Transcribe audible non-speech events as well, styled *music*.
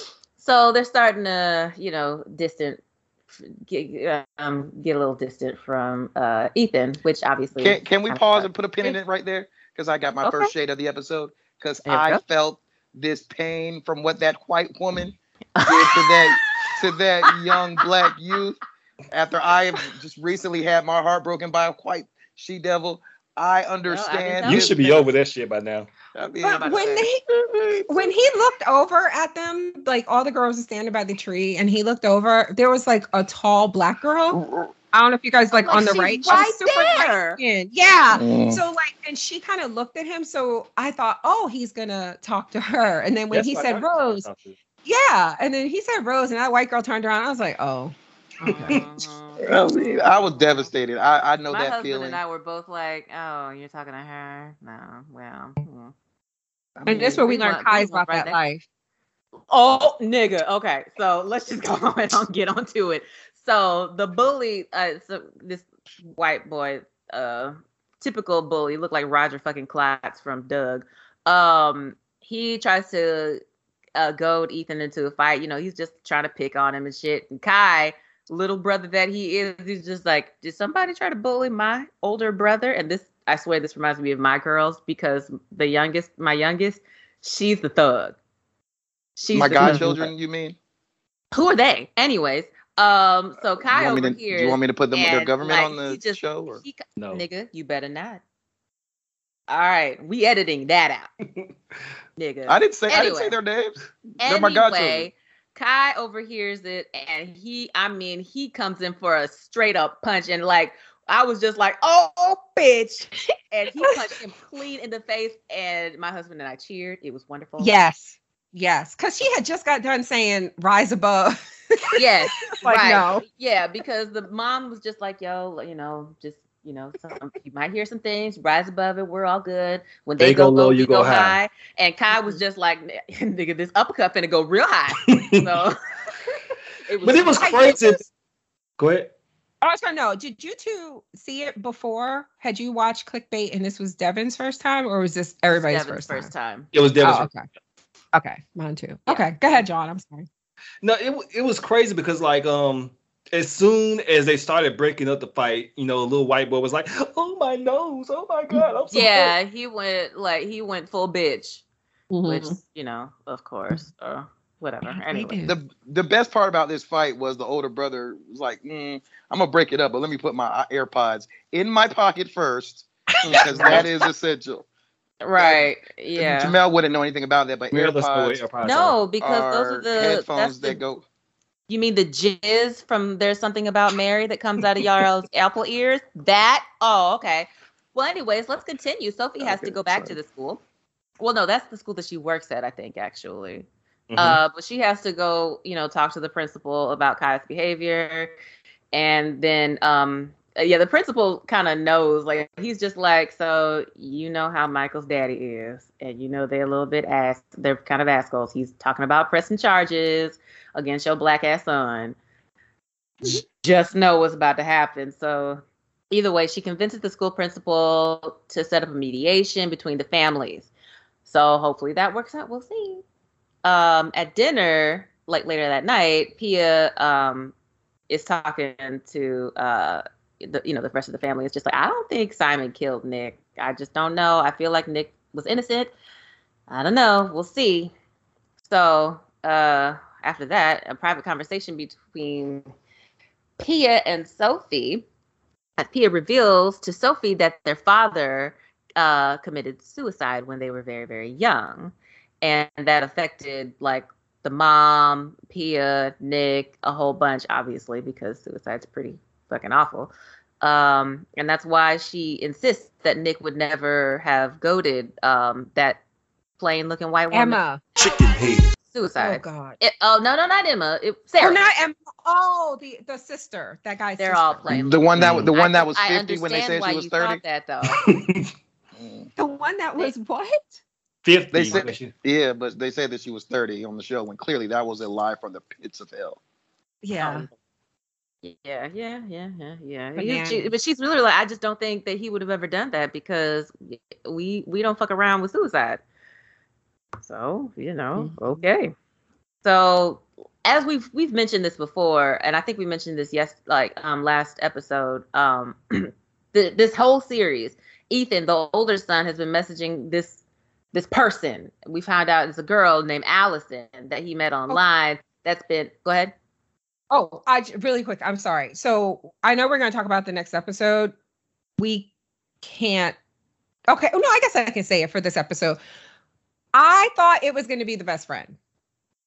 so they're starting to, you know, distant. Get, um, get a little distant from uh, Ethan, which obviously Can, can we kinda pause sucks. and put a pin in it right there? Because I got my Okay. first shade of the episode. Because There you I go. felt this pain from what that white woman did to that to that young black youth. After I have just recently had my heart broken by a white she devil, I understand. that You was- should be over that shit by now. I mean, But when they, they when he looked over at them, like all the girls were standing by the tree, and he looked over, there was like a tall black Oh. girl. Ah. I don't know if you guys like Like, on the she's right. She's right super light there. skinned. Yeah. Mm. So like, and she kind of looked at him. So I thought, oh, he's gonna talk to her. And then when That's he why said Dr. Rose, Thompson- yeah. And then he said Rose, and that white girl turned around. I was like, oh, *laughs* I, mean, I was devastated. I, I know Um, My that husband feeling. and I were both like, "Oh, you're talking to her? No, well." mm. I and that's mean, where we we learned want- Kai's we want about right that next- life. Oh, nigga. Okay, so let's just *laughs* go on and get onto it. So the bully, uh, so this white boy, uh, typical bully, looked like Roger fucking Klotz from Doug. Um, he tries to uh, goad Ethan into a fight. You know, he's just trying to pick on him and shit. And Kai, little brother that he is, he's just like, did somebody try to bully my older brother? And this, I swear, this reminds me of my girls because the youngest, my youngest, she's the thug. She's my the thug. godchildren, you mean? Who are they? Anyways, um, so Do you Kai want me over to, here. do you want me to put them, their and, government like, on the he just- show? Or? he ca- No. nigga, you better not. All right, we editing that *laughs* out, nigga. I didn't say I didn't say Anyway. their names. They're my godchildren. Anyway, Kai overhears it and he, I mean, he comes in for a straight up punch and like, I was just like, oh, bitch. *laughs* And he punched him clean in the face. And my husband and I cheered. It was wonderful. Yes. Yes. Cause she had just got done saying rise above. *laughs* Yes. like, right. no. Yeah, because the mom was just like, yo, you know, just, you know, some, um, you might hear some things, rise above it, we're all good. When they, go, low, you go, high. And Kai was just like, *laughs* nigga, this uppercut finna go real *laughs* high. So it but it was Like, crazy. Go ahead. I was gonna know. Did you two see it before? Had you watched Clickbait and this was Devin's first time, or was this everybody's Devin's first, time? It was Oh, devastating. okay. Okay, mine too. Okay, go ahead, John. I'm sorry. No, it wa- it was crazy because like um as soon as they started breaking up the fight, you know, a little white boy was like, "Oh my nose! Oh my god! I'm so hurt." yeah, he went like he went full bitch, which Mhm. you know, of course, or whatever. Yeah, they Anyway, do. The the best part about this fight was the older brother was like, mm, "I'm gonna break it up, but let me put my uh, AirPods in my pocket *laughs* first because that is essential." right? Yeah. Jamel wouldn't know anything about that, but We're the AirPods story of No, because are those are the that's headphones the that go. You mean the jizz from There's Something About Mary that comes out of y'all's apple ears? That? Oh, okay. Well, anyways, let's continue. Sophie has to Okay, go back sorry. to the school. Well, no, that's the school that she works at, I think, actually. Mhm. Uh, but she has to go, you know, talk to the principal about Kai's behavior. And then, um, uh, yeah, the principal kind of knows. Like, he's just like, so you know how Michael's daddy is. And you know they're a little bit ass. They're kind of assholes. He's talking about pressing charges against your black ass son. Just know what's about to happen. So, either way, she convinces the school principal to set up a mediation between the families. So, hopefully that works out. We'll see. Um, at dinner, like later that night, Pia um, is talking to uh, the you know the rest of the family. It's just like I don't think Simon killed Nick. I just don't know. I feel like Nick was innocent. I don't know. We'll see. So uh, after that, a private conversation between Pia and Sophie. Uh, Pia reveals to Sophie that their father uh, committed suicide when they were very, very young, and that affected like the mom, Pia, Nick, a whole bunch, obviously, because suicide's pretty fucking awful. Um, and that's why she insists that Nick would never have goaded um, that plain-looking white woman Emma. Chicken head. Oh suicide. God. It- oh no, no, not Emma. It, Sarah. Or not Emma. Oh, the the sister. That guy's They're sister. all playing. The one that Mm. the one I- that was I 50 when they understand said why she was you 30. thought That though. *laughs* Mm. The one that was what? Fifty. They said- when she- Yeah, but they said that she was 30 on the show when clearly that was a lie from the pits of hell. Yeah. Yeah, yeah, yeah, yeah, yeah. But You- now- she- but she's really like, I just don't think that he would have ever done that because we we don't fuck around with suicide. So you know, Mm-hmm. okay. So as we've we've mentioned this before, and I think we mentioned this yes, like um last episode. Um, *clears throat* th- this whole series, Ethan, the older son, has been messaging this this person. We found out it's a girl named Allison that he met online. That's been go ahead. Oh, I j- really quick. I'm sorry. So I know we're going to talk about the next episode. We can't. Okay. Oh, no, I guess I can say it for this episode. I thought it was going to be the best friend.